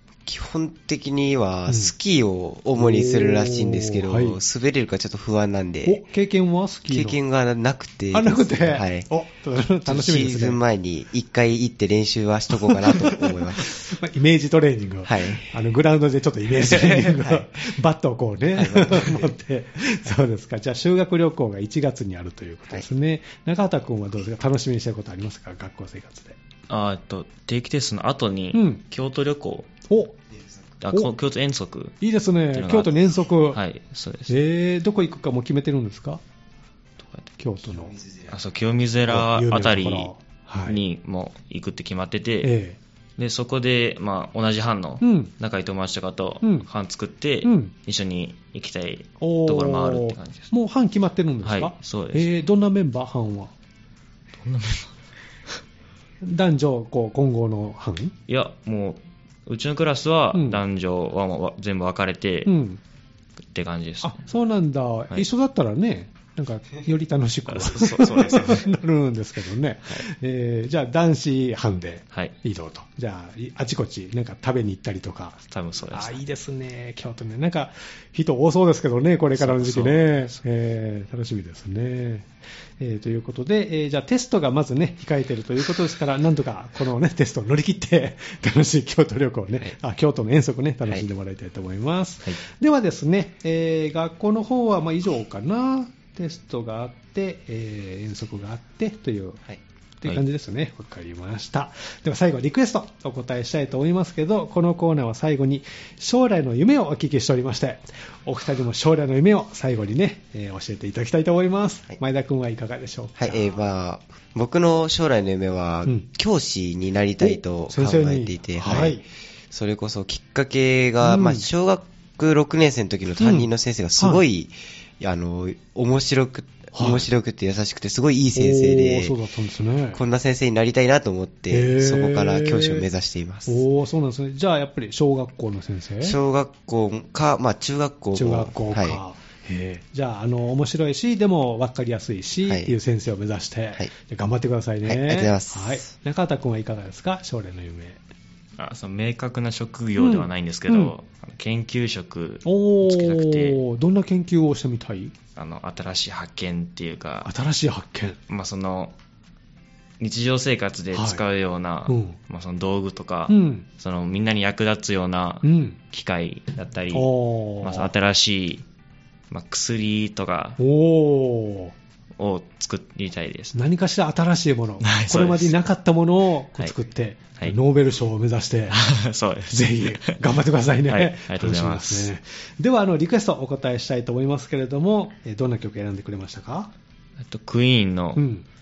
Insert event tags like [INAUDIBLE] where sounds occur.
基本的にうんはスキーを主にするらしいんですけど、おーはい滑れるかちょっと不安なんおで、経験はスキーの経験がなくて、あなくて、はい。お楽しみでシーすズね、ンま前に一回行って練習はしとこうかなと思います。あイメージトレーニング、はいあのグラウンドでちょっとイメージトレーニング、 [LAUGHS] バットをこうね、持って、そうですか、じゃあ、修学旅行が1月にあるということですね、中畑君はどうですか、楽しみにしてることありますか、学校生活で。あえっと、定期テストの後に、うん京都旅行、おあおこ京都遠足。いいですっていうねの、が京都に遠足、はい、そうです。えー、どこ行くかもう決めてるんですか、とかで京都の。あそう清水寺あたり有名なところはいにもう行くって決まってて、えでそこで、まあ、同じ班のうん仲いい友達とかとうん班作って、うん一緒に行きたいえおーところ回るって感じです。もう班決まってるんですか、はいそうですえーどんなメンバー、班は。どんなメンバー男女こう混合の班いや、もう、うちのクラスはうん男女はもうわ全部分かれて、うん。って感じです、ねあ、そうなんだ。い一緒だったらね、なんか、より楽しくあそうそうですよ [LAUGHS] なるんですけどね。えーじゃあ、男子班ではい。移動と。じゃあ、いあちこち、なんか食べに行ったりとか。多分そうであす、いいですね、京都ね、なんか人多そうですけどね、これからの時期そうね、えー楽しみですね、えーということで、えーじゃあテストがまずね、控えてるということですから、なんとかこの、ね、テストを乗り切って、 [LAUGHS] 楽しい京都旅行をね、あ京都の遠足ね、楽しんでもらいたいと思います。はいではですね、えー学校の方はまあ以上かな。テストがあって、えー遠足があってというはい。っていう感じですね。わ、かりました。では最後、リクエストお答えしたいと思いますけど、このコーナーは最後に将来の夢をお聞きしておりまして、お二人も将来の夢を最後にね、えー教えていただきたいと思います。はい前田君はいかがでしょうか。はい、えー、まあ、僕の将来の夢はうん、教師になりたいとお考先生にえていて、はいそれこそきっかけが、うんまあ、小学6年生の時の担任の先生がすごい、あの、面白く、はい面白くて優しくて、すごいいい先生で、おーそうだったんですね。こんな先生になりたいなと思っへーて、そこから教師を目指しています。おーそうなんですね。じゃあやっぱり小学校の先生小学校か、まあ中学校も。中学校か。はへーじゃあ、あの、面白いし、でも分かりやすいし、はいっていう先生を目指して、はいじゃあ頑張ってくださいね、はいありがとうございますはい中畑君はいかがですか将来の夢。あその明確な職業ではないんですけど、うんうんあの研究職おつけたくてー、どんな研究をしてみたいあの新しい発見っていうか、新しい発見。まあ、その日常生活で使うような、はいうんまあ、その道具とか、うん。そのみんなに役立つようなうん。機械だったり、おー。まあ、その新しい、まあ、薬とかおー。を作りたいです、何かしら新しいもの、 [LAUGHS] はこいれまでそうですになかったものをこうはい作って、はいノーベル賞を目指して、 [LAUGHS] そうで [LAUGHS] すぜひ頑張ってくださいね。はいありがとうございます楽しみですね。では、あの、リクエストお答えしたいと思いますけれども、えーどんな曲選んでくれましたかあとクイーンのうん。